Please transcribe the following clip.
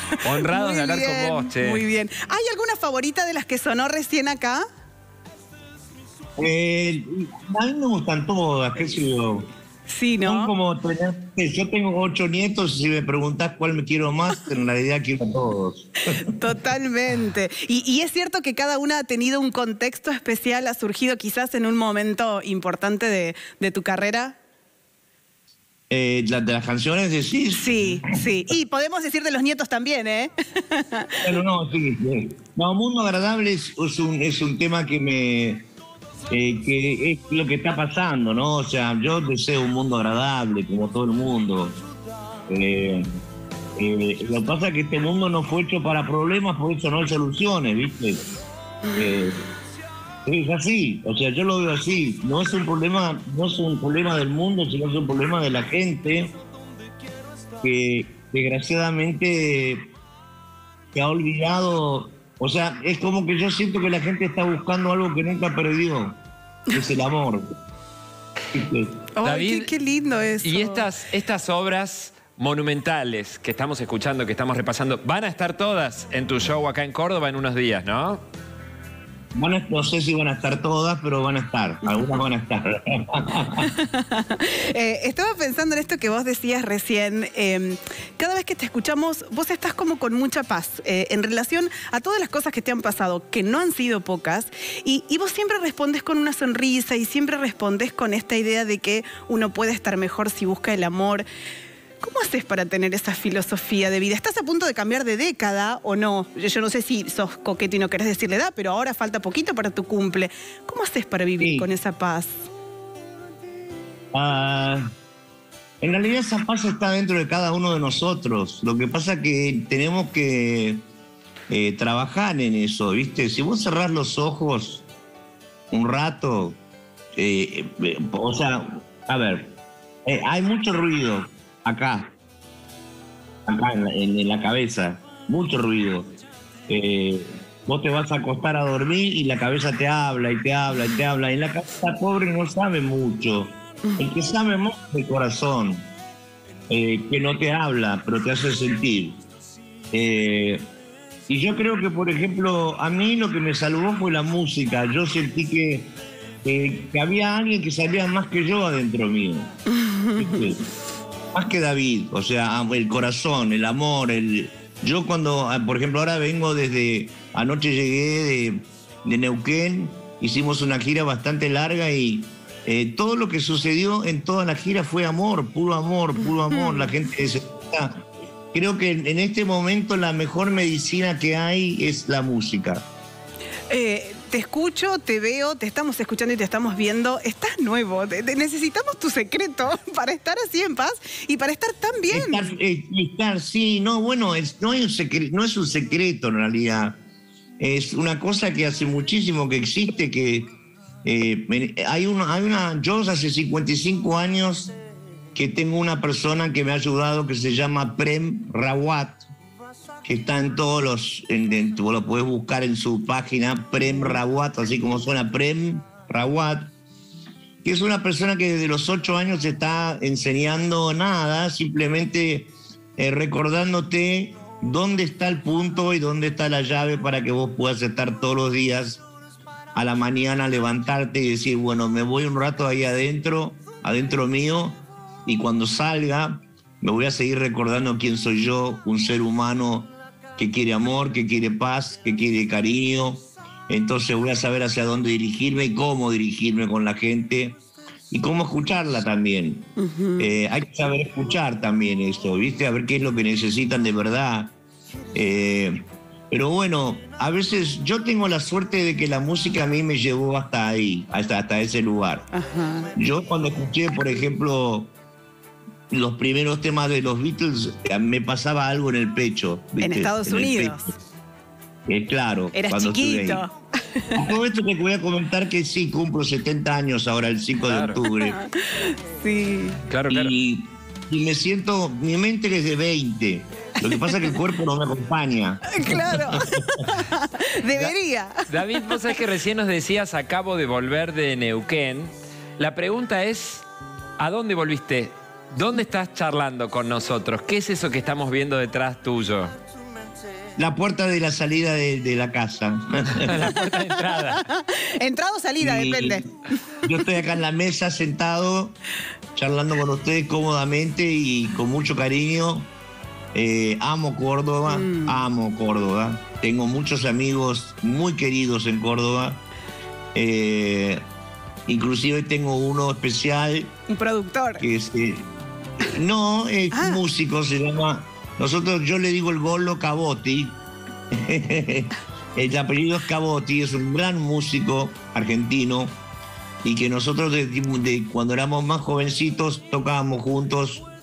Honrados Muy de hablar bien, con vos, che. Muy bien. ¿Hay alguna favorita de las que sonó recién acá? Eh, a mí me gustan todas, qué sé yo. Sí, Son ¿no? como tener- yo tengo ocho nietos y si me preguntás cuál me quiero más, en realidad quiero a todos. Totalmente. Y, y es cierto que cada una ha tenido un contexto especial, ha surgido quizás en un momento importante de, de tu carrera. Eh, la- de las canciones decís. Sí, sí. Y podemos decir de los nietos también, ¿eh? Bueno, no, sí, sí. No, Mundo Agradable es, es un, es un tema que me. eh, que es lo que está pasando, ¿no? O sea, yo deseo un mundo agradable, como todo el mundo. Eh, eh, lo que pasa es que este mundo no fue hecho para problemas, por eso no hay soluciones, ¿viste? Es así, o sea, yo lo veo así. No es un problema, no es un problema del mundo, sino es un problema de la gente que desgraciadamente que ha olvidado, o sea, es como que yo siento que la gente está buscando algo que nunca perdió, que es el amor. David, qué, qué lindo eso. Y estas, estas obras monumentales que estamos escuchando, que estamos repasando, van a estar todas en tu show acá en Córdoba en unos días, ¿no? No sé si van a estar todas, pero van a estar, algunas van a estar. Eh, estaba pensando en esto que vos decías recién. eh, cada vez que te escuchamos, vos estás como con mucha paz eh, en relación a todas las cosas que te han pasado, que no han sido pocas, y, y vos siempre respondes con una sonrisa y siempre respondes con esta idea de que uno puede estar mejor si busca el amor. ¿Cómo haces para tener esa filosofía de vida? ¿Estás a punto de cambiar de década o no? Yo, no sé si sos coqueto y no querés decir la edad, pero ahora falta poquito para tu cumple. ¿Cómo haces para vivir Sí. con esa paz? Ah, en realidad esa paz está dentro de cada uno de nosotros. Lo que pasa es que tenemos que eh, trabajar en eso, ¿viste? Si vos cerrás los ojos un rato, eh, eh, o sea, a ver, hay mucho ruido acá, acá en la, en- en la cabeza, mucho ruido. Eh, vos te vas a acostar a dormir y la cabeza te habla y te habla y te habla. Y la cabeza pobre no sabe mucho. El que sabe más es el corazón, eh, que no te habla, pero te hace sentir. Eh, y yo creo que, por ejemplo, a mí lo que me salvó fue la música. Yo sentí que, que- que había alguien que sabía más que yo adentro mío. Más que David, o sea, el corazón, el amor, el... Yo cuando, ah, por ejemplo, ahora vengo desde, anoche llegué de, de Neuquén, hicimos una gira bastante larga y eh, todo lo que sucedió en toda la gira fue amor, puro amor, puro amor, la gente se... Creo que en en este momento la mejor medicina que hay es la música. Eh, te escucho, te veo, te estamos escuchando y te estamos viendo. Estás nuevo. Necesitamos tu secreto para estar así en paz y para estar tan bien. Estar, eh, sí, no, bueno, no, es un secreto en realidad. Es una cosa que hace muchísimo que existe, que eh, hay, una, hay una, yo hace 55 años que tengo una persona que me ha ayudado que se llama Prem Rawat, que está en todos los, en, en- lo puedes buscar en su página, Prem Rawat, así como suena Prem Rawat que es una persona que desde los ocho años está enseñando nada, simplemente eh, recordándote dónde está el punto y dónde está la llave para que vos puedas estar todos los días a la mañana, levantarte y decir, bueno, me voy un rato ahí adentro, adentro mío, y cuando salga me voy a seguir recordando quién soy yo, un ser humano que quiere amor, que quiere paz, que quiere cariño. Entonces voy a saber hacia dónde dirigirme y cómo dirigirme con la gente y cómo escucharla también. Eh, hay que saber escuchar también esto, ¿viste? A ver qué es lo que necesitan de verdad. Eh, pero bueno, a veces yo tengo la suerte de que la música a mí me llevó hasta ahí, hasta, hasta ese lugar. Ajá. Yo cuando escuché, por ejemplo, los primeros temas de los Beatles, eh, me pasaba algo en el pecho. En. Estados Unidos. Eh, claro. Eras cuando estuve ahí. chiquito. Todo esto te voy a comentar que sí, cumplo 70 años ahora, el 5 Claro. de octubre. Sí. Claro, claro. Y, y me siento, mi mente es de 20. Lo que pasa es que el cuerpo no me acompaña. Claro. Debería. David, vos sabés que recién nos decías, acabo de volver de Neuquén. La pregunta es, ¿a dónde volviste? ¿Dónde estás charlando con nosotros? ¿Qué es eso que estamos viendo detrás tuyo? La puerta de la salida de, de la casa. la puerta de entrada. Entrada o salida, Y depende. Yo estoy acá en la mesa sentado, charlando con ustedes cómodamente y con mucho cariño. Eh, amo Córdoba, Mm. amo Córdoba. Tengo muchos amigos muy queridos en Córdoba. Eh, inclusive tengo uno especial Un productor. que es, eh, no, es Ah. músico, se llama. Nosotros, yo le digo el Golo Cabotti. el apellido es Cabotti, es un gran músico argentino y que nosotros de, de cuando éramos más jovencitos tocábamos juntos.